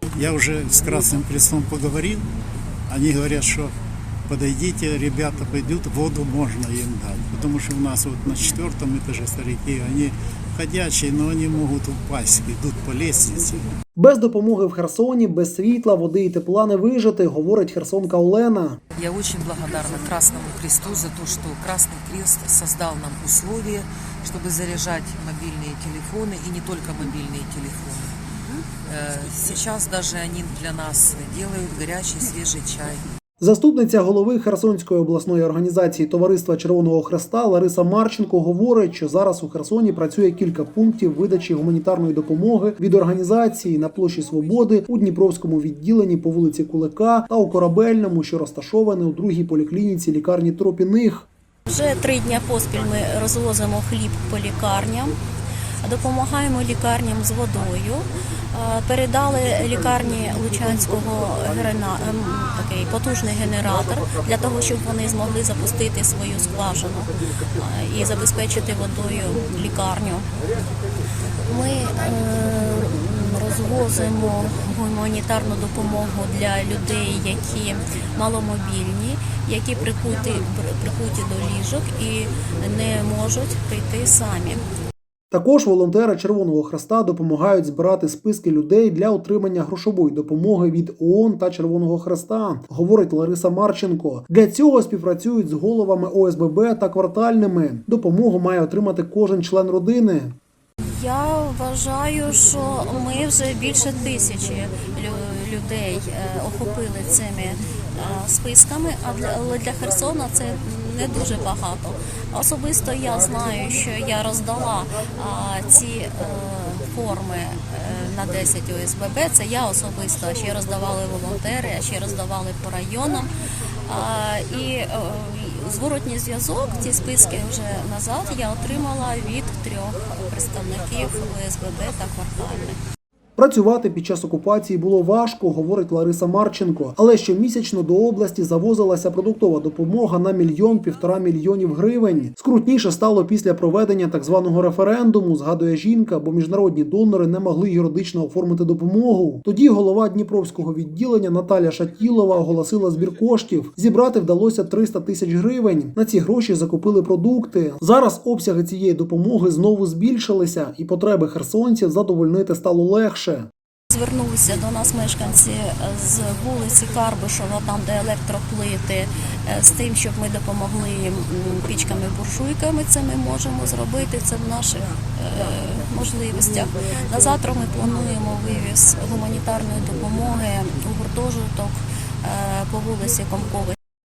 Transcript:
Я уже с Красным Крестом поговорил. Они говорят, что подойдите, ребята пойдут, воду можно им дать. Потому что у нас вот на четвертом этаже старики, они ходячі, але вони можуть упасть, йдуть по лестниці. Без допомоги в Херсоні, без світла, води і тепла не вижити, говорить Херсонка Олена. Я дуже благодарна Красному Кресту за те, що Красний Крест создав нам условия, щоб заряджати мобільні телефони і не тільки мобільні телефони. Э, сейчас даже они для нас делают горячий свежий чай. Заступниця голови Херсонської обласної організації Товариства Червоного Хреста Лариса Марченко говорить, що зараз у Херсоні працює кілька пунктів видачі гуманітарної допомоги від організації на площі Свободи у Дніпровському відділенні по вулиці Кулика та у Корабельному, що розташоване у другій поліклініці лікарні Тропіних. Вже три дня поспіль ми розвозимо хліб по лікарням, допомагаємо лікарням з водою. Передали лікарні Лучанського ем, такий потужний генератор для того, щоб вони змогли запустити свою скважину і забезпечити водою лікарню. Ми е, розвозимо гуманітарну допомогу для людей, які маломобільні, які прикуті, прикуті до ліжок і не можуть прийти самі. Також волонтери Червоного Хреста допомагають збирати списки людей для отримання грошової допомоги від ООН та Червоного Хреста, говорить Лариса Марченко. Для цього співпрацюють з головами ОСББ та квартальними. Допомогу має отримати кожен член родини. Я вважаю, що ми вже більше тисячі людей е, охопили цими е, списками, а для, для Херсона це не дуже багато. Особисто я знаю, що я роздала а, ці е, форми е, на 10 ОСББ. Це я особисто, а ще роздавали волонтери, а ще роздавали по районам. А, і е, зворотній зв'язок, ці списки вже назад я отримала від трьох представників ОСББ та квартальних. Працювати під час окупації було важко, говорить Лариса Марченко. Але щомісячно до області завозилася продуктова допомога на мільйон півтора мільйонів гривень. Скрутніше стало після проведення так званого референдуму, згадує жінка, бо міжнародні донори не могли юридично оформити допомогу. Тоді голова Дніпровського відділення Наталя Шатілова оголосила збір коштів. Зібрати вдалося 300 тисяч гривень. На ці гроші закупили продукти. Зараз обсяги цієї допомоги знову збільшилися, і потреби херсонців задовольнити стало легше. Звернулися до нас мешканці з вулиці Карбишева, там де електроплити, е, з тим, щоб ми допомогли їм пічками-буржуйками. Це ми можемо зробити. Це в наших е, можливостях. На завтра ми плануємо вивіз гуманітарної допомоги у гуртожиток е, по вулиці Комковий.